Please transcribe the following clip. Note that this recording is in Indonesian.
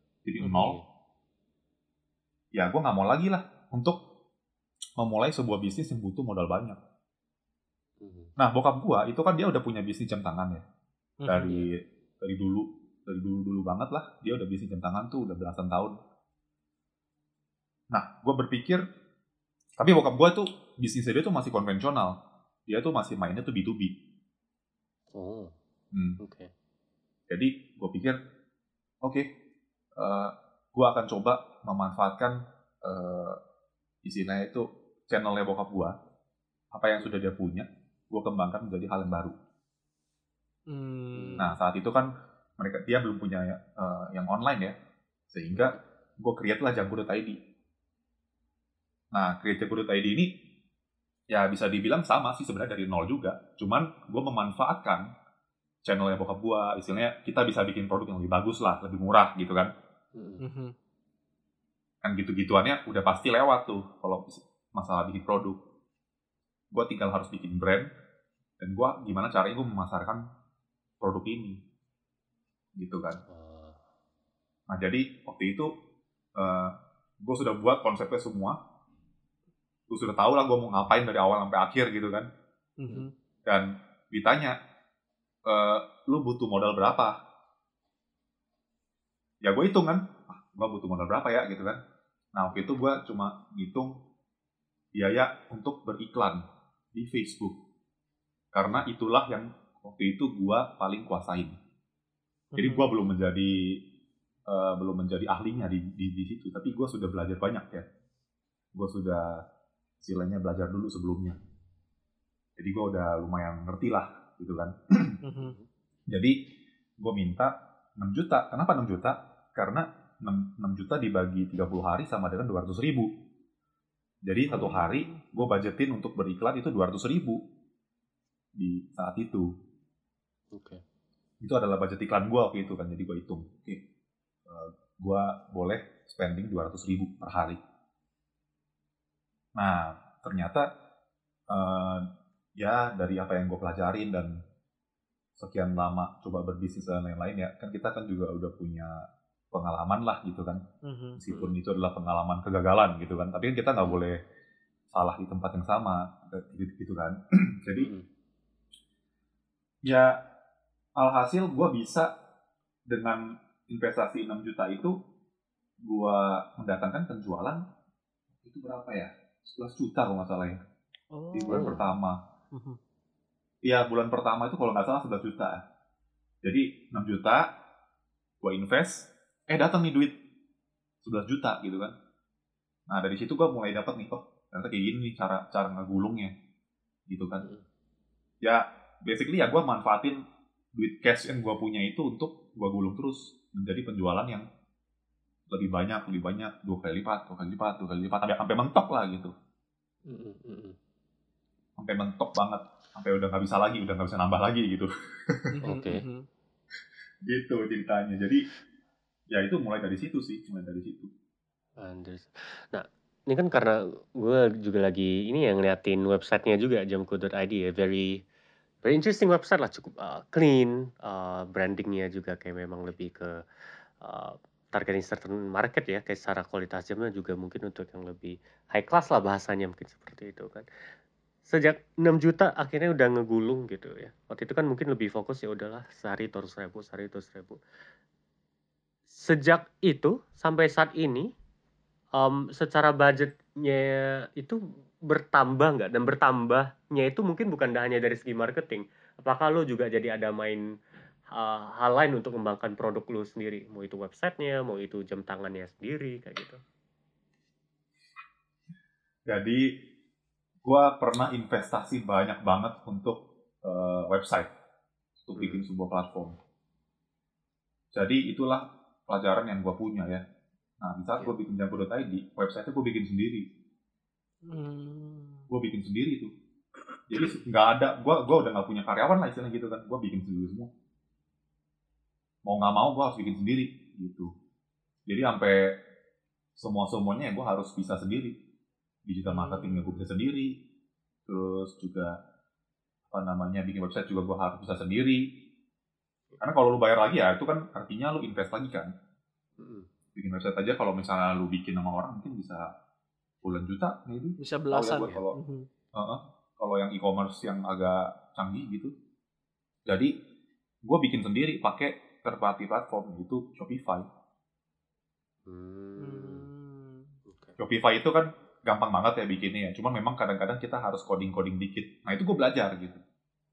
Jadi Hmm. nol. Ya gue nggak mau lagi lah untuk memulai sebuah bisnis yang butuh modal banyak. Mhm. Nah bokap gue itu kan dia udah punya bisnis jam tangan ya Mhm. dari dari dulu dari dulu dulu banget lah dia udah bisnis jam tangan tuh udah belasan tahun. Nah gue berpikir tapi bokap gue tuh bisnisnya dia tuh masih konvensional dia tuh masih mainnya tuh B2B. Oh, Hmm. oke. Jadi gue pikir, oke, gue akan coba memanfaatkan eh, istilahnya itu channelnya bokap gue, apa yang sudah dia punya, gue kembangkan menjadi hal yang baru. Hmm. Nah saat itu kan mereka dia belum punya eh, yang online ya, sehingga gue create lah Jambu.id. Nah create Jambu.id ini ya bisa dibilang sama sih sebenarnya dari nol juga, cuman gue memanfaatkan channelnya bokap gue, istilahnya kita bisa bikin produk yang lebih bagus lah, lebih murah gitu kan. Mhm. Kan gitu-gituannya udah pasti lewat tuh kalau masalah bikin produk. Gue tinggal harus bikin brand, dan gue gimana caranya gue memasarkan produk ini. Gitu kan. Ah, Nah jadi waktu itu gue sudah buat konsepnya semua. Gue sudah tahu lah gue mau ngapain dari awal sampai akhir gitu kan. Mhm. Dan ditanya, "Eh, lu butuh modal berapa? Ya gue hitung kan, gue butuh modal berapa ya gitu kan. Nah waktu itu gue cuma ngitung biaya untuk beriklan di Facebook. Karena itulah yang waktu itu gue paling kuasain. Jadi Mhm. gue belum menjadi eh, belum menjadi ahlinya di, di, di situ, tapi gue sudah belajar banyak ya. Gue sudah istilahnya belajar dulu sebelumnya. Jadi gue udah lumayan ngerti lah gitu kan. Mhm. Jadi gue minta 6 juta. Kenapa 6 juta? Karena 6, 6 juta dibagi 30 hari sama dengan 200 ribu. Jadi satu hari gue budgetin untuk beriklan itu 200 ribu. Di saat itu. Oke. itu adalah budget iklan gue waktu itu kan jadi gue hitung. Oke. Gue boleh spending 200 ribu per hari. Nah ternyata eh, ya dari apa yang gue pelajarin dan sekian lama coba berbisnis dan lain-lain ya kan kita kan juga udah punya pengalaman lah gitu kan Mhm. meskipun itu adalah pengalaman kegagalan gitu kan tapi kan kita nggak boleh salah di tempat yang sama gitu, gitu kan jadi Mhm. ya alhasil gue bisa dengan investasi 6 juta itu gue mendatangkan penjualan itu berapa ya 11 juta kalau nggak salah ya Oh. di bulan Oh. pertama Mhm. Iya bulan pertama itu kalau nggak salah 11 juta jadi 6 juta gue invest eh datang nih duit 11 juta gitu kan nah dari situ gue mulai dapat nih oh ternyata kayak gini nih cara cara ngegulungnya gitu kan Mhm. ya basically ya gue manfaatin duit cash yang gue punya itu untuk gue gulung terus menjadi penjualan yang lebih banyak lebih banyak dua kali lipat dua kali lipat dua kali lipat sampai sampai mentok lah gitu Mhm, mhm. sampai mentok banget sampai udah nggak bisa lagi udah nggak bisa nambah lagi gitu. Oke. Mhm. gitu ceritanya jadi ya itu mulai dari situ sih mulai dari situ Unders- Nah, ini kan karena gue juga lagi ini yang ngeliatin websitenya juga jamku.id ya, very very interesting website lah, cukup uh, clean, uh, brandingnya juga kayak memang lebih ke uh, targeting certain market ya, kayak secara kualitas jamnya juga mungkin untuk yang lebih high class lah bahasanya mungkin seperti itu kan. Sejak 6 juta akhirnya udah ngegulung gitu ya. Waktu itu kan mungkin lebih fokus ya udahlah sehari 200 ribu, sehari 200 ribu. Sejak itu sampai saat ini em, secara budgetnya itu bertambah nggak? Dan bertambahnya itu mungkin bukan hanya dari segi marketing. Apakah lo juga jadi ada main uh, hal lain untuk mengembangkan produk lo sendiri? Mau itu websitenya mau itu jam tangannya sendiri kayak gitu. Jadi gue pernah investasi banyak banget untuk eh, website. Untuk Hmm. bikin sebuah platform. Jadi itulah pelajaran yang gue punya ya. Nah di saat Iya. gue bikin jambu.id website gue bikin sendiri. Hmm. gue bikin sendiri tuh. Jadi nggak ada gue gue udah nggak punya karyawan lah istilahnya gitu kan. Gue bikin sendiri semua. Mau nggak mau gue harus bikin sendiri gitu. Jadi sampai semua semuanya gue harus bisa sendiri. Digital marketingnya gue bisa sendiri. Terus juga apa namanya bikin website juga gue harus bisa sendiri karena kalau lu bayar lagi ya itu kan artinya lu invest lagi kan Mm-mm. bikin website aja kalau misalnya lu bikin nama orang mungkin bisa puluhan juta maybe Bisa ya belasan ya. kalau. Heeh. kalau yang e-commerce yang agak canggih gitu jadi gue bikin sendiri pakai third party platform itu Shopify Hmm. Hmm. Oke. Shopify itu kan gampang banget ya bikinnya ya. Cuman memang kadang-kadang kita harus coding-coding dikit. Nah itu gue belajar gitu.